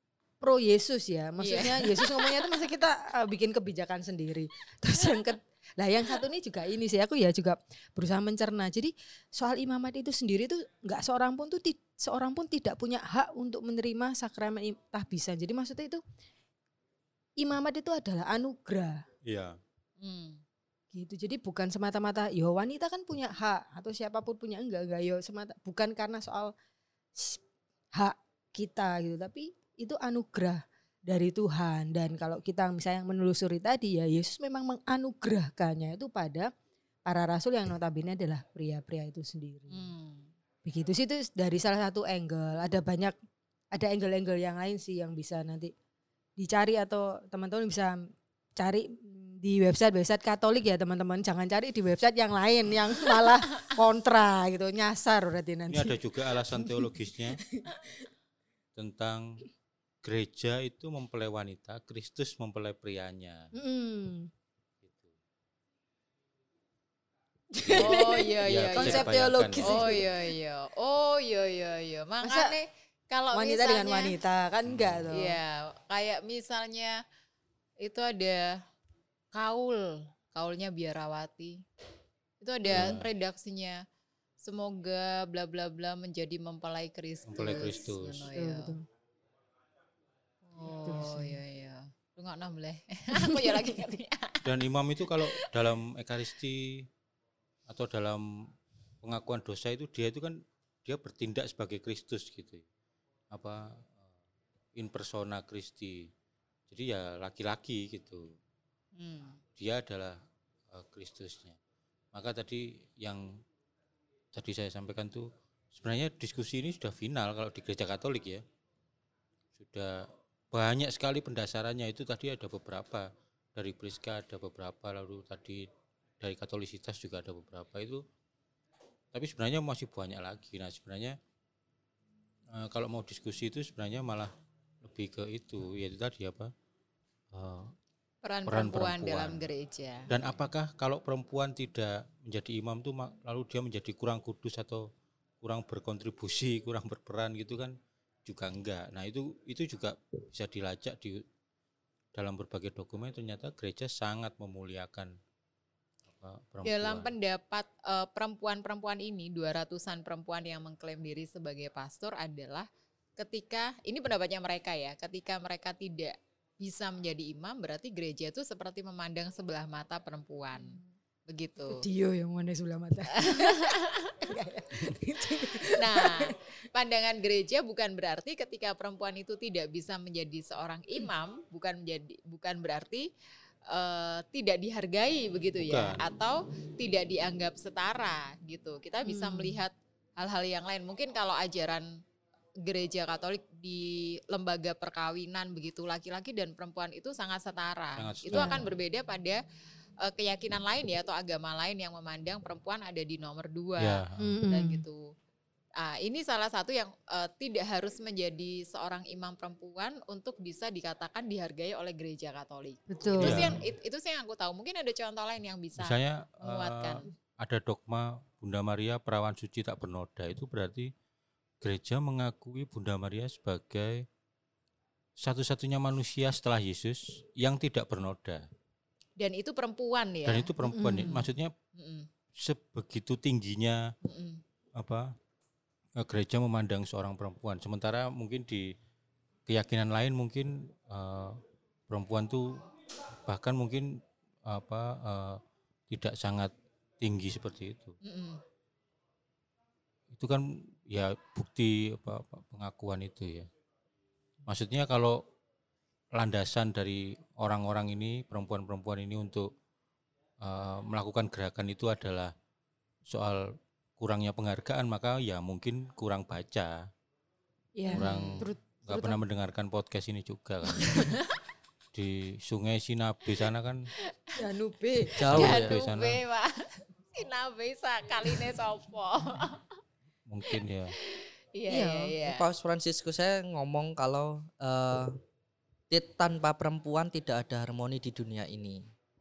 pro Yesus ya. Maksudnya Iya. Yesus ngomongnya itu masa kita uh, bikin kebijakan sendiri. Terus yang ke lah yang satu ini juga ini sih aku ya juga berusaha mencerna. Jadi soal imamat itu sendiri tuh nggak seorang pun tuh seorang pun tidak punya hak untuk menerima sakramen tahbisan. Jadi maksudnya itu imamat itu adalah anugerah Iya. Hmm. gitu jadi bukan semata-mata yo wanita kan punya hak atau siapa pun punya enggak enggak yo semata bukan karena soal hak kita gitu tapi itu anugerah dari Tuhan. Dan kalau kita misalnya menelusuri tadi ya Yesus memang menganugerahkannya itu pada para rasul yang notabene adalah pria-pria itu sendiri. Hmm. begitu sih itu dari salah satu angle ada banyak ada angle-angle yang lain sih yang bisa nanti dicari atau teman-teman bisa cari di website-website Katolik ya teman-teman. Jangan cari di website yang lain yang malah kontra gitu nyasar berarti nanti. Ini ada juga alasan teologisnya tentang gereja itu mempelai wanita, Kristus mempelai prianya. Mm-mm. Gitu. Oh iya Ya, iya. bisa Konsep iya. teologis Oh iya iya. Oh iya iya iya. Makanya kalau wanita misalnya dengan wanita kan enggak tuh Iya, kayak misalnya itu ada kaul, kaulnya biarawati. Itu ada Hmm. redaksinya. Semoga bla bla bla menjadi mempelai Kristus. Mempelai Kristus. Betul, ya. betul. Oh iya iya. Lu nggak nambah. Aku ya lagi ngerti. Dan imam itu kalau dalam ekaristi atau dalam pengakuan dosa itu dia itu kan dia bertindak sebagai Kristus gitu. Apa eh, in persona Kristi. Jadi ya laki-laki gitu. Hmm. Dia adalah eh, Kristusnya. Maka tadi yang tadi saya sampaikan tuh sebenarnya diskusi ini sudah final kalau di gereja Katolik ya. Sudah banyak sekali pendasarannya. Itu tadi ada beberapa. Dari Priska ada beberapa lalu tadi dari Katolisitas juga ada beberapa itu. Tapi sebenarnya masih banyak lagi. Nah sebenarnya eh, kalau mau diskusi itu sebenarnya malah lebih ke itu. Yaitu tadi apa? Eh, Peran, Peran perempuan, perempuan. dalam gereja. dan apakah kalau perempuan tidak menjadi imam tuh lalu dia menjadi kurang kudus atau kurang berkontribusi kurang berperan gitu kan juga enggak. Nah itu itu juga bisa dilacak di dalam berbagai dokumen. Ternyata gereja sangat memuliakan perempuan. Dalam pendapat eh, perempuan-perempuan ini, 200-an perempuan yang mengklaim diri sebagai pastor adalah ketika ini pendapatnya mereka ya, ketika mereka tidak bisa menjadi imam berarti gereja itu seperti memandang sebelah mata perempuan. Begitu. Dio yang mana sebelah mata Nah, pandangan gereja bukan berarti ketika perempuan itu tidak bisa menjadi seorang imam, bukan menjadi bukan berarti eh, tidak dihargai begitu ya, Bukan. atau tidak dianggap setara gitu. Kita bisa Hmm. melihat hal-hal yang lain. Mungkin kalau ajaran gereja Katolik di lembaga perkawinan begitu laki-laki dan perempuan itu sangat setara. Sangat Itu setara. akan berbeda pada eh, keyakinan lain ya atau agama lain yang memandang perempuan ada di nomor dua Ya. dan Mm-mm. gitu. Ah, ini salah satu yang eh, tidak harus menjadi seorang imam perempuan untuk bisa dikatakan dihargai oleh gereja Katolik. Betul. Itu Ya. sih yang it- itu sih yang aku tahu. Mungkin ada contoh lain yang bisa Misalnya menguatkan. ada dogma Bunda Maria perawan suci tak bernoda itu berarti gereja mengakui Bunda Maria sebagai satu-satunya manusia setelah Yesus yang tidak bernoda Dan itu perempuan ya. dan itu perempuan ya. Mm-mm. maksudnya Mm-mm, sebegitu tingginya mm-mm. apa eh, gereja memandang seorang perempuan sementara mungkin di keyakinan lain mungkin eh, perempuan tuh bahkan mungkin apa eh, tidak sangat tinggi seperti itu Mm-mm. itu kan ya bukti apa, apa, pengakuan itu ya maksudnya kalau landasan dari orang-orang ini perempuan-perempuan ini untuk eh, melakukan gerakan itu adalah soal kurangnya penghargaan maka ya mungkin kurang baca Ya. kurang Terut- nggak pernah mendengarkan podcast ini juga kan di Sungai Sinabe sana kan Danube. Jauh ya. di sana. Danube, Pak. Sinabe sakaline sopo. mungkin ya Iya, Iya. iya, iya. Paus Fransiskus saya ngomong kalau eh, ti- tanpa perempuan tidak ada harmoni di dunia ini.